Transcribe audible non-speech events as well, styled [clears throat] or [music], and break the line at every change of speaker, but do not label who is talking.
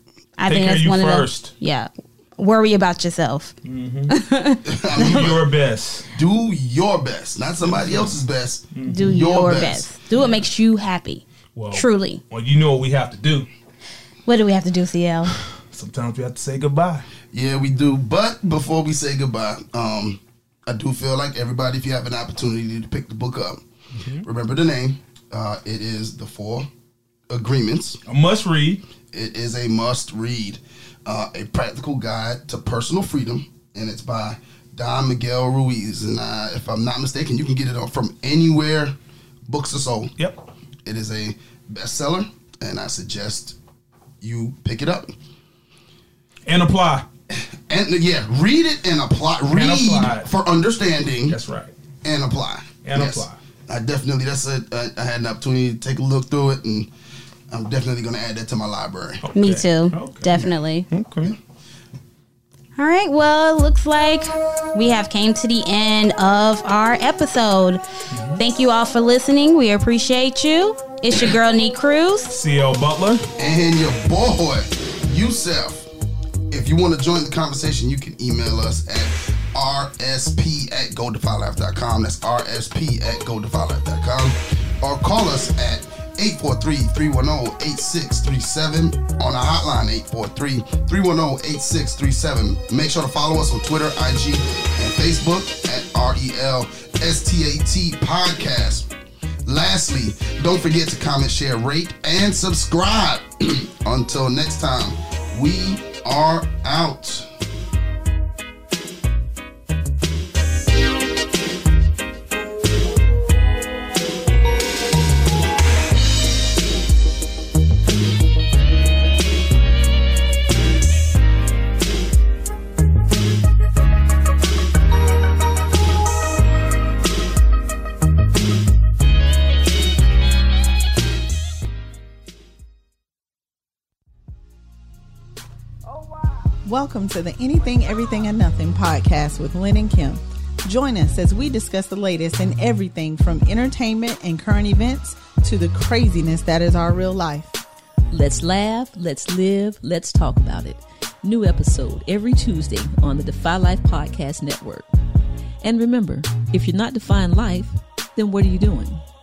I
Take
think
care of
that's
you
one
first. Mm-hmm.
of the yeah. Worry about yourself.
Do [laughs] your best.
do your best, not somebody
Mm-hmm.
else's best.
Do your, best. Do what makes you happy.
Well,
Truly.
Well, you know what we have to do.
What do we have to do, CL?
Sometimes we have to say goodbye.
Yeah, we do. But before we say goodbye, um, I do feel like everybody, if you have an opportunity to pick the book up,
Mm-hmm.
remember the name. Uh, it is the Four Agreements.
A must read.
It is a must read, uh, a practical guide to personal freedom, and it's by Don Miguel Ruiz, and uh, if I'm not mistaken, you can get it on- from anywhere books are sold.
Yep.
It is a bestseller, and I suggest you pick it up.
And apply.
And yeah, read it and apply. Read
apply.
for understanding
That's right.
and apply.
And apply.
I definitely. That's it. I, I had an opportunity to take a look through it, and I'm definitely going to add that to my library.
Me
Okay.
too.
Okay.
Definitely.
Okay.
All right. Well, looks like we have came to the end of our episode. Thank you all for listening. We appreciate you. It's your girl Nee Cruz.
CL Butler.
And your boy, Yusef. If you want to join the conversation, you can email us at rsp at goldefylife.com. That's rsp at goldefylife.com. Or call us at 843-310-8637 on our hotline, 843-310-8637. Make sure to follow us on Twitter, IG, and Facebook at E R-E-L-S-T-A-T podcast. Lastly, don't forget to comment, share, rate, and subscribe. [clears throat] Until next time, we are out.
Welcome to the Anything, Everything, and Nothing podcast with Lynn and Kim. Join us as we discuss the latest in everything from entertainment and current events to the craziness that is our real life.
Let's laugh, let's live, let's talk about it. New episode every Tuesday on the Defy Life Podcast Network. And remember, if you're not defying life, then what are you doing?